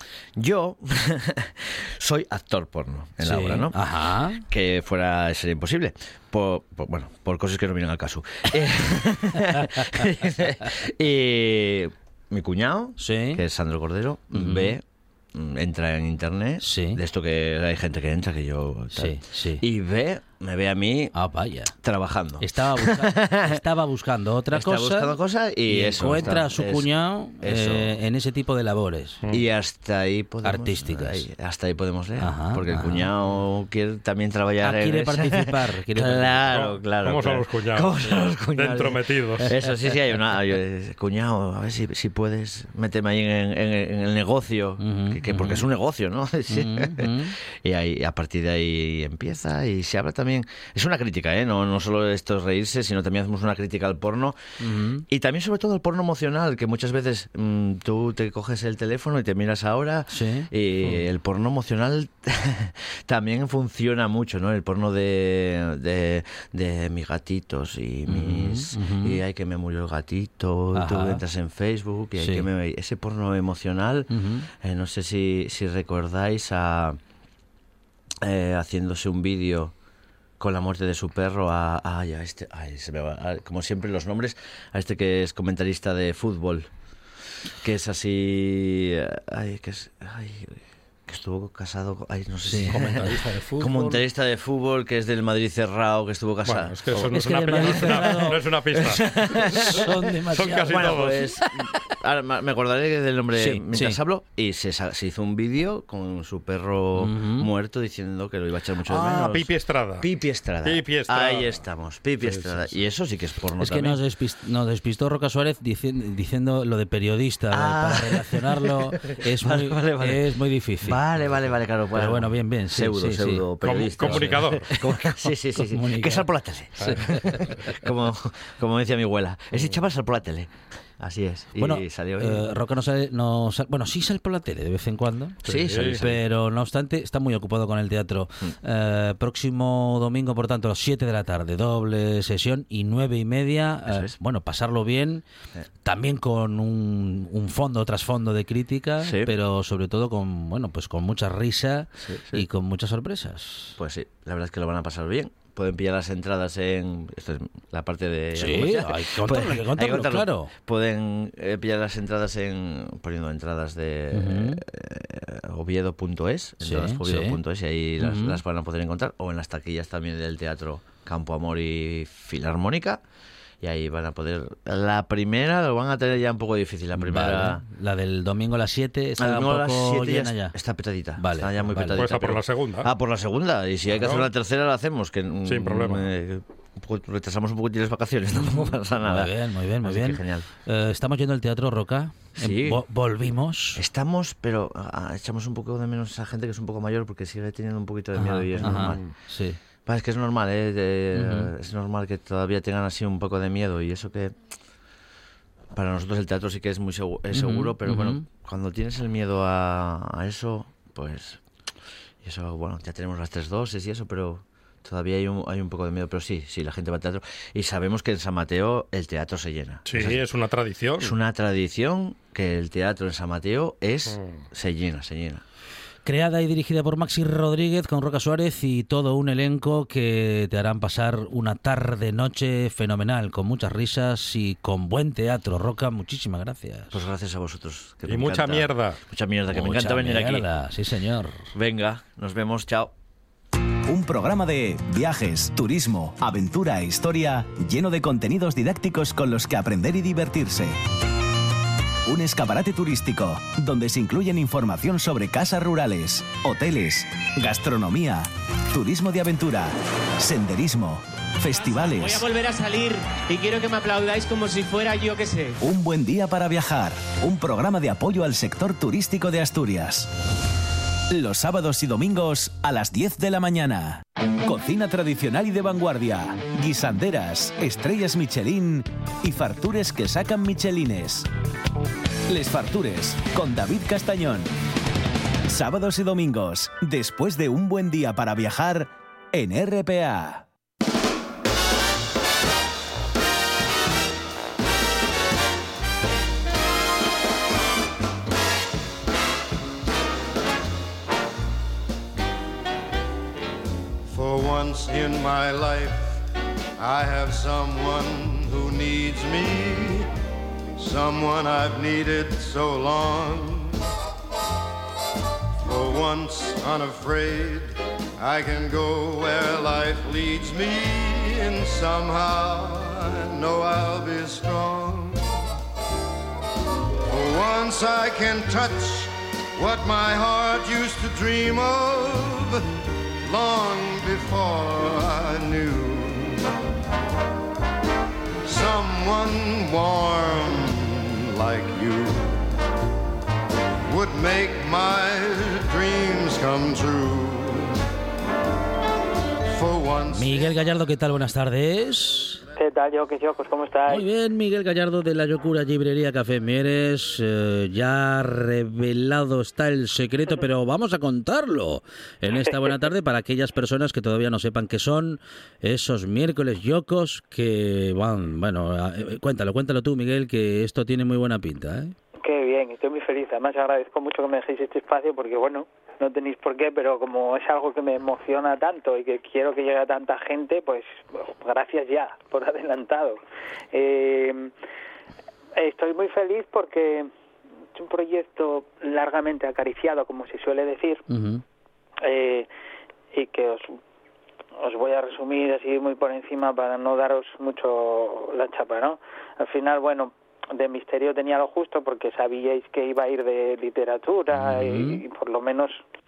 Yo soy actor porno en la obra, ¿no? Ajá. que fuera sería imposible. Por, por- bueno, por cosas que no vienen al caso. Eh, y mi cuñado, Sí. que es Sandro Cordero, ve, mm, entra en internet, Sí. de esto que hay gente que entra, que yo... tal, Sí, sí. Y ve, me ve a mí Ah, vaya. trabajando. Estaba, busca- estaba buscando otra Está cosa. buscando cosas y, eso. encuentra está- a su es- cuñado eh, en ese tipo de labores. Y hasta ahí podemos... Artísticas. ahí- hasta ahí podemos leer. Ajá, porque el ajá. cuñado quiere también trabajar Ah, en quiere esa- participar, quiere claro, ¿Cómo- claro. son claro. los cuñados? ¿Cómo son los cuñados? Dentro metidos. Eso sí, sí, hay una. cuñado, a ver si, si puedes meterme ahí en, en- en el negocio. Ujú, que, que porque ujú. es un negocio, ¿no? Sí. Ujú, ujú. Y ahí, a partir de ahí empieza y se habla también. Es una crítica, ¿eh? No, no solo esto es reírse, sino también hacemos una crítica al porno. Y también, sobre todo, al porno emocional, que muchas veces mm, tú te coges el teléfono y te miras ahora. Sí. Y el porno emocional también funciona mucho, ¿no? El porno de, de, de mis gatitos y mis. Y hay que me murió el gatito. y Tú Ajá. entras en Facebook y hay Sí. que me. Ese porno emocional. Eh, no sé si, si recordáis a. eh, haciéndose un vídeo con la muerte de su perro a, ay, a este, ay, se me va, a- como siempre los nombres, a este que es comentarista de fútbol, que es así, eh, ay, que es, ay, que estuvo casado, con- ay, no sé Sí. si Comentarista de fútbol. comentarista de fútbol, que es del Madrid cerrado, que estuvo casado. Bueno, es que eso no Es es, que una, no Madrid es una- cerrado- no es una pista. Son demasiado. casi Bueno, todos. pues ahora me acordaré del nombre Sí, mientras sí. hablo y se, sa- se hizo un vídeo con su perro muerto diciendo que lo iba a echar mucho de Ah, menos. Pipi Estrada. Pipi Estrada. Pipi Estrada. Ahí estamos, Pipi Sí, Estrada. sí, sí. Y eso sí que es porno Es que también. nos, despist- nos despistó Roca Suárez diciendo, diciendo lo de periodista. Ah. Para relacionarlo es, Vale, muy, vale, vale. es muy difícil. Vale, vale, vale, claro. Pero bueno, bien, bien, sí, pseudo, sí, sí. pseudo Com- periodista. comunicador. Sí, sí, sí. sí. Que sal por la tele. como, como decía mi abuela. Ese chaval sal por la tele. Así es. Y Bueno, salió eh. Roca no sale, no sal- bueno, sí sale por la tele de vez en cuando. Sí, sí, sí. Pero no obstante, está muy ocupado con el teatro. Mm. Eh, próximo domingo, por tanto, a las 7 de la tarde, doble sesión y nueve y media. Eh, es. Bueno, pasarlo bien, Sí. también con un, un fondo, trasfondo de crítica, Sí. pero sobre todo con, bueno, pues con mucha risa y con muchas sorpresas. Pues sí, la verdad es que lo van a pasar bien. Pueden pillar las entradas en. Esto es la parte de. Sí, hay que contarlo, hay que claro. Pueden eh, pillar las entradas en. poniendo entradas de. Ujú. eh, oviedo.es. Sí, entradas oviedo.es y ahí las, las van a poder encontrar. O en las taquillas también del teatro Campo Amor y Filarmónica. Y ahí van a poder. La primera lo van a tener ya un poco difícil. La primera. Vale. La del domingo a las 7 está un las poco siete ya llena ya. Está petadita. Vale, está ya muy vale. petadita. Pues a por pero- la segunda. Ah, por la segunda. Y si hay que hacer una tercera, la hacemos. Que, mm, Sin problema. eh, un poco- retrasamos un poquito las vacaciones, tampoco pasa nada. Muy bien, muy bien, muy Así bien. genial. Eh, estamos yendo al teatro Roca. Sí. Eh, vo- volvimos. Estamos, pero ah, echamos un poco de menos a gente que es un poco mayor porque sigue teniendo un poquito de miedo y es Ajá, normal. Sí. Es que es normal, ¿eh? De-. Es normal que todavía tengan así un poco de miedo y eso que para nosotros el teatro sí que es muy segu- es seguro, pero bueno, cuando tienes el miedo a, a eso, pues y eso, bueno, ya tenemos las tres dosis y eso, pero todavía hay un, hay un poco de miedo, pero sí, sí, la gente va al teatro y sabemos que en San Mateo el teatro se llena. Sí, es una tradición. es una tradición que el teatro en San Mateo es Mm. se llena, se llena. Creada y dirigida por Maxi Rodríguez con Roca Suárez y todo un elenco que te harán pasar una tarde-noche fenomenal, con muchas risas y con buen teatro. Roca, muchísimas gracias. Pues gracias a vosotros. que Y mucha encanta- mierda. Mucha mierda, que me encanta venir aquí. mierda, Sí, señor. Venga, nos vemos, chao. Un programa de viajes, turismo, aventura e historia lleno de contenidos didácticos con los que aprender y divertirse. Un escaparate turístico donde se incluyen información sobre casas rurales, hoteles, gastronomía, turismo de aventura, senderismo, Voy a festivales. volver a salir y quiero que me aplaudáis como si fuera yo que sé. Un buen día para viajar. Un programa de apoyo al sector turístico de Asturias. Los sábados y domingos a las 10 de la mañana. Cocina tradicional y de vanguardia. Guisanderas, estrellas Michelin y fartures que sacan Michelines. Les Fartures con David Castañón. Sábados y domingos, después de un buen día para viajar en RPA. For once in my life, I have someone who needs me, someone I've needed so long. For once unafraid, I can go where life leads me, and somehow I know I'll be strong. For once I can touch what my heart used to dream of long before I knew. Someone warm like you would make my dreams come true. For once. Miguel Gallardo, ¿qué tal? Buenas tardes. ¿Qué tal, yo que pues ¿Cómo estáis? Muy bien, Miguel Gallardo de la Locura Librería Café Mieres. Eh, ya revelado está el secreto, pero vamos a contarlo en esta buena tarde para aquellas personas que todavía no sepan qué son esos miércoles yocos que van. Bueno, eh, cuéntalo, cuéntalo tú, Miguel, que esto tiene muy buena pinta. ¿eh? Qué bien, estoy muy feliz. Además, agradezco mucho que me dejéis este espacio porque, bueno, no tenéis por qué, pero como es algo que me emociona tanto y que quiero que llegue a tanta gente, pues bueno, gracias ya por adelantado. Eh, estoy muy feliz porque es un proyecto largamente acariciado, como se suele decir, eh, y que os, os voy a resumir así muy por encima para no daros mucho la chapa, ¿no? Al final, bueno, de misterio tenía lo justo porque sabíais que iba a ir de literatura y, y por lo menos